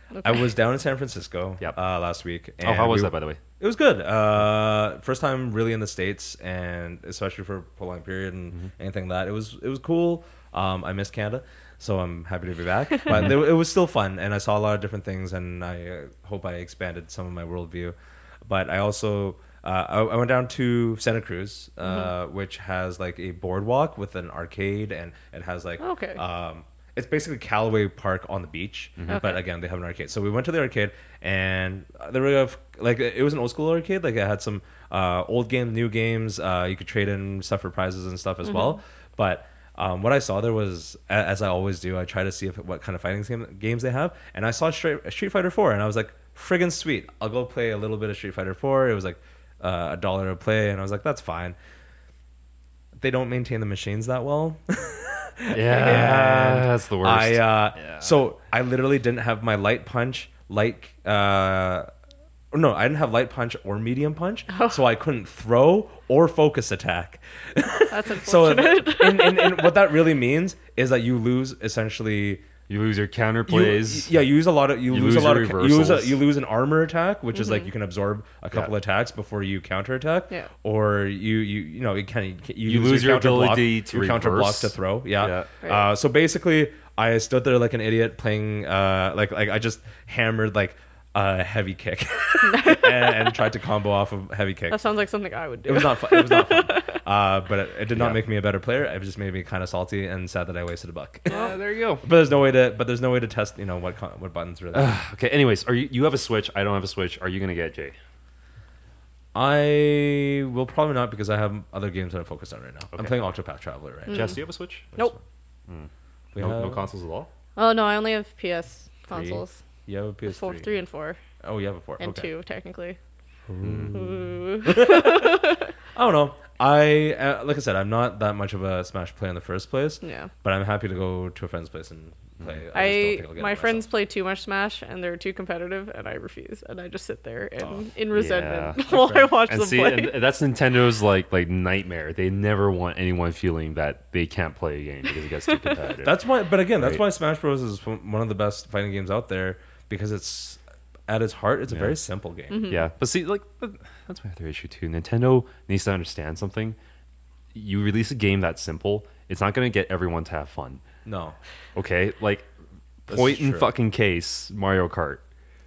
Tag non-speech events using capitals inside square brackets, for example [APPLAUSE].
I was down in San Francisco Yep. uh, last week. Oh, how and was we- [LAUGHS] that by the way? It was good. Uh, first time really in the states, and especially for a prolonged period and anything like that. It was it was cool. Um, I missed Canada, so I'm happy to be back. But it, it was still fun, and I saw a lot of different things, and I uh, hope I expanded some of my worldview. But I also uh, I, I went down to Santa Cruz, uh, which has like a boardwalk with an arcade, and it has like Okay. um, it's basically Callaway Park on the beach, but Okay. again, they have an arcade. So we went to the arcade, and there were a f- like it was an old school arcade. Like it had some uh, old games, new games. Uh, you could trade in stuff for prizes and stuff as well. But um, what I saw there was, a- as I always do, I try to see if what kind of fighting game, games they have, and I saw Street, Street Fighter Four, and I was like, friggin' sweet! I'll go play a little bit of Street Fighter Four. It was like uh, a dollar to play, and I was like, that's fine. They don't maintain the machines that well. Yeah, that's the worst. I uh, so I literally didn't have my light punch, light uh, no, I didn't have light punch or medium punch, so I couldn't throw or focus attack. [LAUGHS] That's So, unfortunate. and, and, and what that really means is that you lose essentially. you lose your counter You, plays. yeah, you use a lot of you, lose, a lose lot your of you lose a, reversals. you lose an armor attack, which is like you can absorb a couple attacks before you counter attack, Yeah. or you you you know you kind of you, You lose your counter block- ability to your counter block reverse. to throw. Yeah. Yeah. Uh, so basically, I stood there like an idiot playing, uh, like like I just hammered like a heavy kick [LAUGHS] and, and tried to combo off of heavy kick. [LAUGHS] that sounds like something I would It [LAUGHS] do. was not fun. It was not fun. Uh, but it, it did not Yeah. make me a better player. It just made me kind of salty and sad that I wasted a buck. [LAUGHS] but Yeah, [LAUGHS] there you go. there's no way to. But there's no way to test. You know what con- what buttons really. [SIGHS] Okay. Anyways, are you you have a Switch? I don't have a Switch. Are you gonna get Jay? I will probably not because I have other games that I'm focused on right now. I'm Okay. playing Octopath Traveler Mm. right now. Jess, do you have a Switch? nope. We No, have- no consoles at all. Oh no, I only have PS consoles. You have a There's PS3. Four, three and four, Oh, you have a four. and okay. two technically. I don't know. I uh, like I said, I'm not that much of a Smash player in the first place. Yeah. But I'm happy to go to a friend's place and play. I, just don't Mm. I think I'll get it my myself. friends play too much Smash and they're too competitive and I refuse and I just sit there and Oh, in resentment [LAUGHS] while I watch And them see, play. and that's Nintendo's like like nightmare. They never want anyone feeling that they can't play a game because it gets too [LAUGHS] competitive. That's why. But again, that's Right. why Smash Bros is one one of the best fighting games out there because it's at its heart, it's a very simple game. Mm-hmm. yeah. But see, like th- that's my other issue too. Nintendo needs to understand something. You release a game that's simple, it's not gonna get everyone to have fun. Mm-hmm. No. Okay, like This point is in true. fucking case Mario Kart.